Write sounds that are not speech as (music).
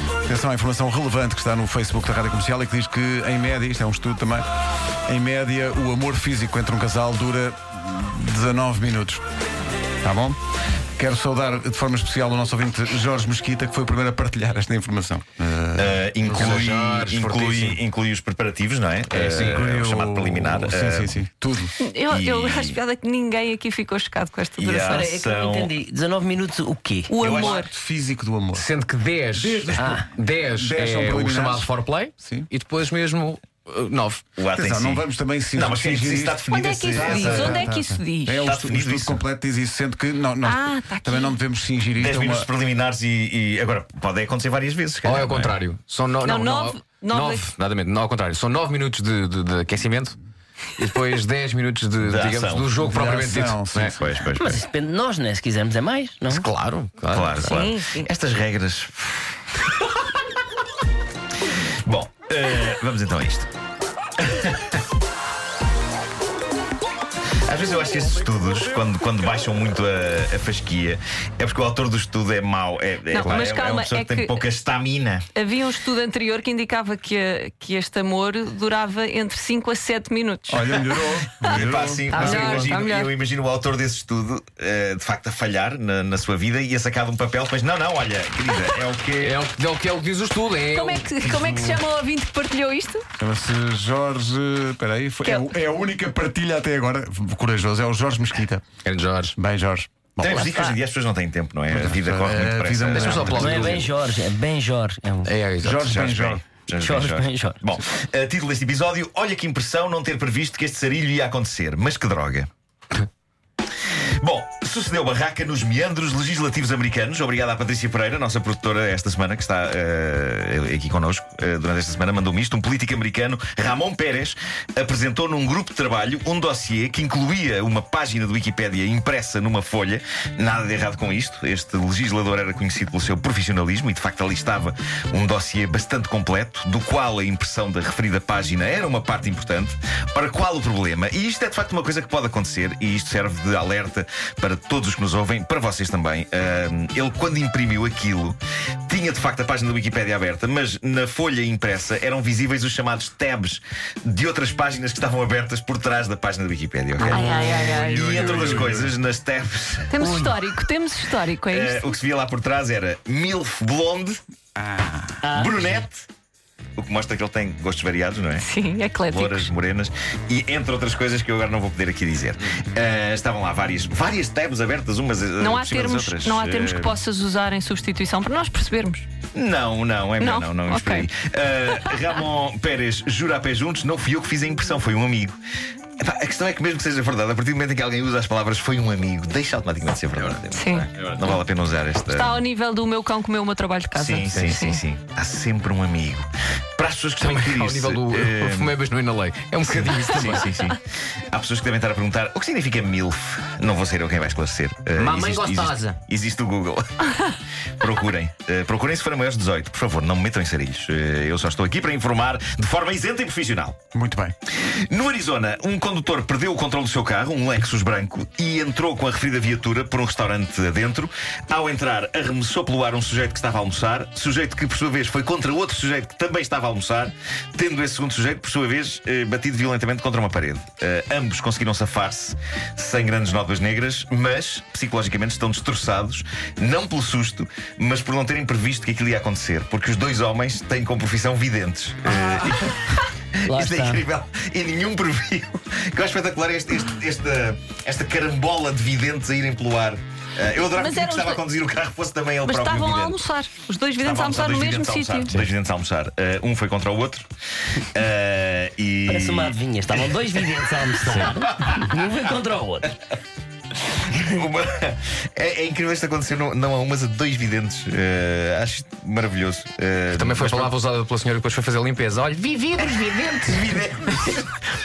Atenção à informação relevante que está no Facebook da Rádio Comercial e que diz que, em média, isto é um estudo também, em média, o amor físico entre um casal dura 19 minutos. Tá bom? Quero saudar de forma especial o nosso ouvinte Jorge Mesquita, que foi o primeiro a partilhar esta informação. Uh, inclui, Jorge, inclui, fortíssimo. inclui os preparativos, não é? Eh, Uh, inclui o chamado preliminar. Sim, Uh, sim, sim. (laughs) Tudo. Eu, E- eu acho piada que ninguém aqui ficou chocado com esta E duração. há- É que eu não São- entendi. 19 minutos o quê? O eu acho- amor. Ato físico do amor. Sendo que 10, Ah. 10, Dez são é o preliminares. chamado foreplay Sim. e depois mesmo uh, 9. O ato em Atenção, si. não vamos também se Não, mas sim, isso restringir está isto. definido. Onde é que esse- isso essa- diz? Onde é que isso diz? É o estudo, o Está definido estudo isso. completo diz isso, sendo que não, nós Ah, está aqui. também não devemos fingir isto. 10 a uma- é minutos preliminares e, e- Agora, pode acontecer várias vezes. se Ou calhar, é ao não contrário? São no, Não, não, nove- não, nove- é nove, exatamente, não ao contrário. São 9 minutos de, de- de aquecimento e depois 10 minutos de, Da digamos, ação. do jogo Da propriamente dito. ação, sim, não é? Pois, pois, Mas pois. isso depende de nós, né? Se quisermos é mais, não? Claro, claro. Claro, claro. sim. Estas regras. Bom, eh, vamos então a isto. Às vezes eu acho que esses estudos, quando, quando baixam muito a, a fasquia, é porque o autor do estudo é mau. É, é, Não, claro, mas é- é calma, uma pessoa é que, que- tem pouca estamina. Havia um estudo anterior que indicava que, a- que este amor durava entre 5 a 7 minutos. Olha, (laughs) melhorou. E, melhorou. pá, sim, Tá mas eu melhor, tá imagino, melhor. eu imagino o autor desse estudo eh, de facto a falhar na, na sua vida e a sacar de um papel, mas não, não, olha, querida, é o que (laughs) É o, que- é o que é o que diz o estudo. É Como é, o- que, como é que se chama o ouvinte que partilhou isto? Chama-se Jorge. Espera aí, foi- Que é, é- o- é a única partilha até agora, corajoso, é o Jorge Mesquita. Grande Jorge. Bem, Jorge. Bom, Temos dito que hoje em dia as pessoas não têm tempo, não é? A vida corre a muito vida depressa. muda. Deixa-me só Não é aplaudir. bem Jorge, é bem Jorge. É um- É, é, exato. Jorge Jorge Benjor. Jorge. Jorge Jorge. Ben Jorge. Bom, eh, título deste episódio: Olha que impressão não ter previsto que este sarilho ia acontecer, mas (laughs) que droga. Bom, sucedeu barraca nos meandros legislativos americanos. Obrigado à Patrícia Pereira, nossa produtora esta semana, que está eh, aqui connosco eh, durante esta semana, mandou-me isto. Um político americano, Ramon Pérez, apresentou num grupo de trabalho um dossiê que incluía uma página do Wikipédia impressa numa folha. Nada de errado com isto. Este legislador era conhecido pelo seu profissionalismo e, de facto, ali estava um dossiê bastante completo, do qual a impressão da referida página era uma parte importante. Para qual o problema? E isto é, de facto, uma coisa que pode acontecer e isto serve de alerta para todos os que nos ouvem, para vocês também. Ahm, ele, quando imprimiu aquilo, tinha de facto a página da Wikipédia aberta, mas na folha impressa eram visíveis os chamados tabs de outras páginas que estavam abertas por trás da página da Wikipédia. ok? Ai, ai, ai, ai. E entre outras coisas, nas tabs, Temos histórico, temos histórico, é eh, isto? o que se via lá por trás era MILF blonde, Ah. brunette, o que mostra que ele tem gostos variados, não é? Sim, eclético. Louras, morenas e entre outras coisas que eu agora não vou poder aqui dizer. Ah, estavam lá várias, várias tabs abertas, umas. ah, Não há, por cima das termos, outras. não há termos que Ah, possas usar em substituição para nós percebermos. Não, não, é melhor não, Não? não, vamos por aí. Ok. Ah, Ramon Pérez, jura a pé juntos, não fui eu que fiz a impressão, foi um amigo. Epá, a questão é que, mesmo que seja verdade, a partir do momento em que alguém usa as palavras foi um amigo, deixa automaticamente ser verdade. Sim. Não vale a pena usar esta. Está ao nível do meu cão comeu o meu trabalho de casa. Sim, sim, sim, sim. Há sempre um amigo. Para as pessoas é que estão a ouvir Também (laughs) ao isso, nível do. ah, (laughs) Eu fumei, mas não inalei. É um bocadinho isso também. Sim, sim, sim. Há pessoas que devem estar a perguntar o que significa MILF. Não vou ser eu quem vai esclarecer. Eh, Mamãe existe- gostosa. Existe, existe o Google. (laughs) procurem. Eh, procurem se forem maiores de 18. Por favor, não me metam em sarilhos. Eh, eu só estou aqui para informar de forma isenta e profissional. Muito bem. No Arizona, um condutor perdeu o controle do seu carro, um Lexus branco, e entrou com a referida viatura por um restaurante adentro. Ao entrar, arremessou pelo ar um sujeito que estava a almoçar, sujeito que, por sua vez, foi contra outro sujeito que também estava a almoçar, tendo esse segundo sujeito, por sua vez, eh, batido violentamente contra uma parede. Eh, ambos conseguiram safar-se sem grandes nódoas negras, mas psicologicamente estão destroçados, não pelo susto, mas por não terem previsto que aquilo ia acontecer, porque os dois homens têm como profissão videntes. Eh, e- Lá isto é está. incrível. E nenhum previu. Que eu acho espetacular este, este- esta, esta carambola de videntes a irem pelo ar. Ah, eu adorava que o Mas que eram os estava a dois- conduzir o carro fosse também ele Mas próprio. estavam a vidente. almoçar. Os dois videntes Estavam a almoçar no dois mesmo videntes a sítio. almoçar, Dois videntes a almoçar. Ah, um foi contra o outro. Ah, e... Parece uma adivinha. Estavam dois videntes a almoçar. Um foi contra o outro. (laughs) Uma- É, é incrível isto acontecer, não, não a um, mas a dois videntes. Ah, acho isto maravilhoso. Ah, Também foi a mas (laughs) palavra usada pela senhora que depois foi fazer limpeza. Olha, vi vidros videntes. pronto, videntes.